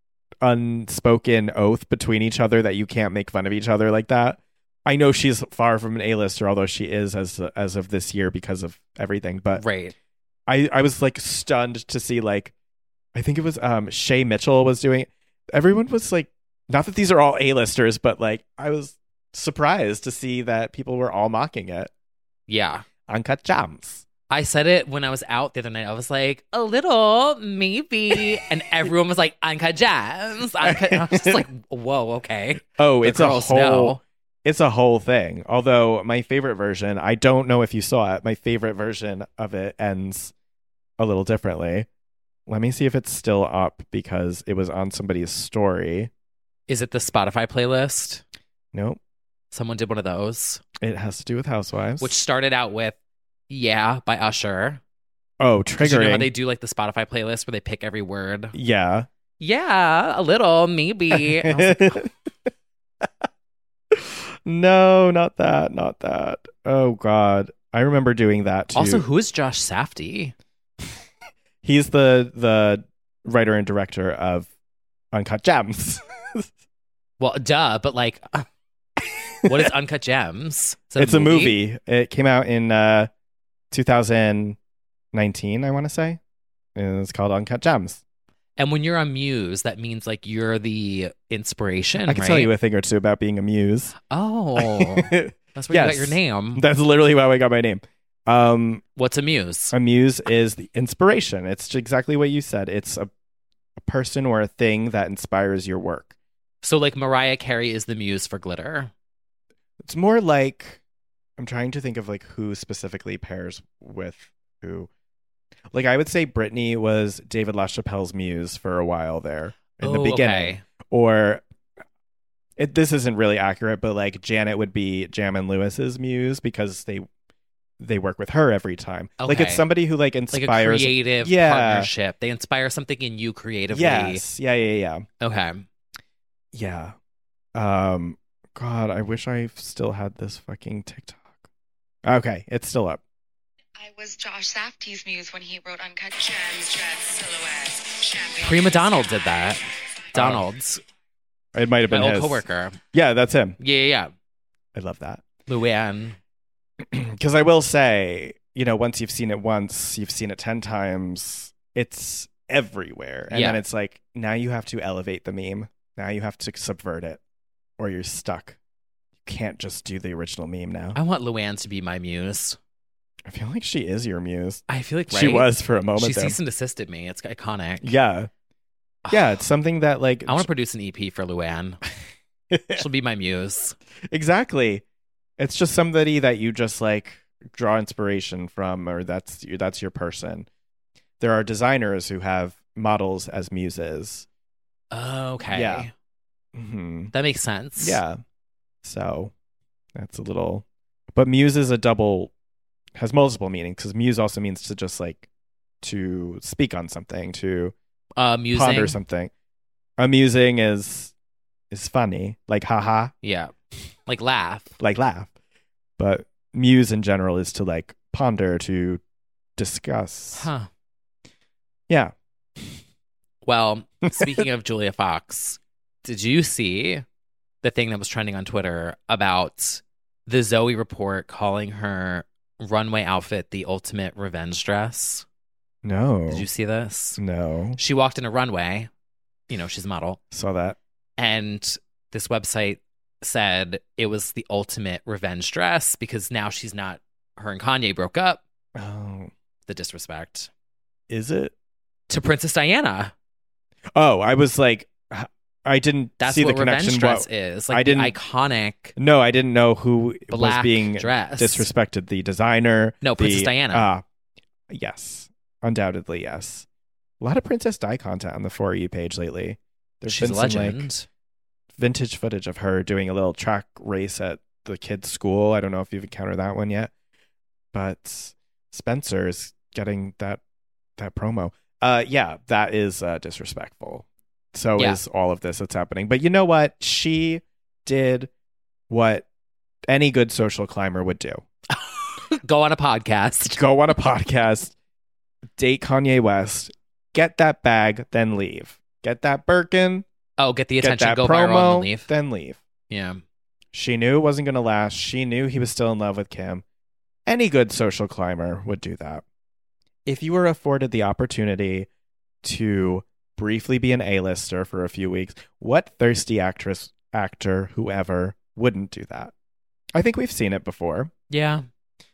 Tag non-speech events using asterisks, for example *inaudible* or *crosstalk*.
unspoken oath between each other that you can't make fun of each other like that? I know she's far from an A-lister, although she is as as of this year because of everything. But right. I I was like stunned to see like I think it was um Shay Mitchell was doing. it. Everyone was like, not that these are all A-listers, but like I was surprised to see that people were all mocking it. Yeah. Uncut jams. I said it when I was out the other night. I was like, a little, *laughs* maybe. And everyone was like, Uncut Gems. Uncut. And I was just like, whoa, okay. Oh, The it's a girls whole. know. it's a whole thing. Although my favorite version, I don't know if you saw it, my favorite version of it ends a little differently. Let me see if it's still up because it was on somebody's story. Is it the Spotify playlist? Nope. Someone did one of those, It has to do with housewives. which started out with "Yeah" by Usher. oh, 'Cause triggering. You know how they do like the Spotify playlist where they pick every word. yeah. Yeah, a little, maybe. And I was like, *laughs* "Oh." no, not that, not that. Oh god. I remember doing that too. also, who is Josh Safdie? he's the the writer and director of Uncut Gems. Well, duh, but *laughs* like, what is Uncut Gems? Is that it's a movie. It came out in uh, 2019, I want to say. And it's called Uncut Gems. And when you're a muse, that means like you're the inspiration. I can tell you right? a thing or two about being a muse. *laughs* Oh, that's where you got Yes. your name. That's literally how I got my name. Um, What's a muse? a muse is the inspiration. It's exactly what you said. It's a, a person or a thing that inspires your work. So, like, Mariah Carey is the muse for glitter. It's more like I'm trying to think of like who specifically pairs with who. Like I would say Britney was David LaChapelle's muse for a while there in the Oh, beginning. okay. Or it, this isn't really accurate, but like Janet would be Jamon Lewis's muse because they they work with her every time. Like Okay. it's somebody who like Like inspires a creative Yeah. partnership. They inspire something in you creatively. Yes. Yeah, yeah, yeah. Okay. Yeah. Um God, I wish I still had this fucking TikTok. Okay, it's still up. I was Josh Safdie's muse when he wrote Uncut Gems, Dread Silhouettes, Champagne. Prima Donald did that. Donald's, Oh. It might have my been old his. coworker. Yeah, that's him. Yeah, yeah, I love that. *clears throat* yeah. Luann. Because I will say, you know, once you've seen it once, you've seen it 10 times, it's everywhere. And Yeah. then it's like, now you have to elevate the meme. Now you have to subvert it, or you're stuck. You can't just do the original meme now. I want Luann to be my muse. I feel like she is your muse. I feel like She right? was Oh for a She moment there. cease and desisted me. It's iconic. Yeah. Yeah, it's something that, like, I want to produce an EP for *laughs* Luann. She'll be my muse. exactly. It's just somebody that you just like draw inspiration from, or that's that's your person. There are designers who have models as muses. Okay. Yeah. hmm That makes sense. Yeah, so that's a little. But muse is a double, has multiple meanings because muse also means to just like to speak on something, to Uh, musing. ponder something. Amusing is is funny, like haha, Yeah. Like laugh. like laugh. But muse in general is to like ponder, to discuss. Huh. Yeah. *laughs* Well, speaking of Julia Fox, did you see the thing that was trending on Twitter about the Zoe report calling her runway outfit the ultimate revenge dress? No. Mm-hmm. Did you see this? no. She walked in a runway. You know, she's a model. Saw that. And this website said it was the ultimate revenge dress because now she's not, her and Kanye broke up. Oh, The disrespect is it? to Princess Diana. Oh, I was like, h- I didn't That's see what the revenge connection. dress What- is. I Like the didn't- iconic. No, I didn't know who was Black being dress. disrespected. The designer. No, the- Princess Diana. Ah, yes, undoubtedly yes. A lot of Princess Di content on the for you page lately. There's She's a been some like legend. *laughs* vintage footage of her doing a little track race at the kids' school. I don't know if you've encountered that one yet, but Spencer is getting that that promo. Uh, yeah, that is uh, disrespectful. So Yeah. is all of this that's happening. But you know what? She did what any good social climber would do: Go on a *laughs* podcast. go on a podcast, date Kanye West, get that bag, then leave. Get that Birkin, Oh, get the get attention. that Go viral and promo, then leave. then leave. yeah. She knew it wasn't going to last. She knew he was still in love with Kim. Any good social climber would do that. If you were afforded the opportunity to briefly be an A-lister for a few weeks, what thirsty actress, actor, whoever wouldn't do that? I think we've seen it before. Yeah.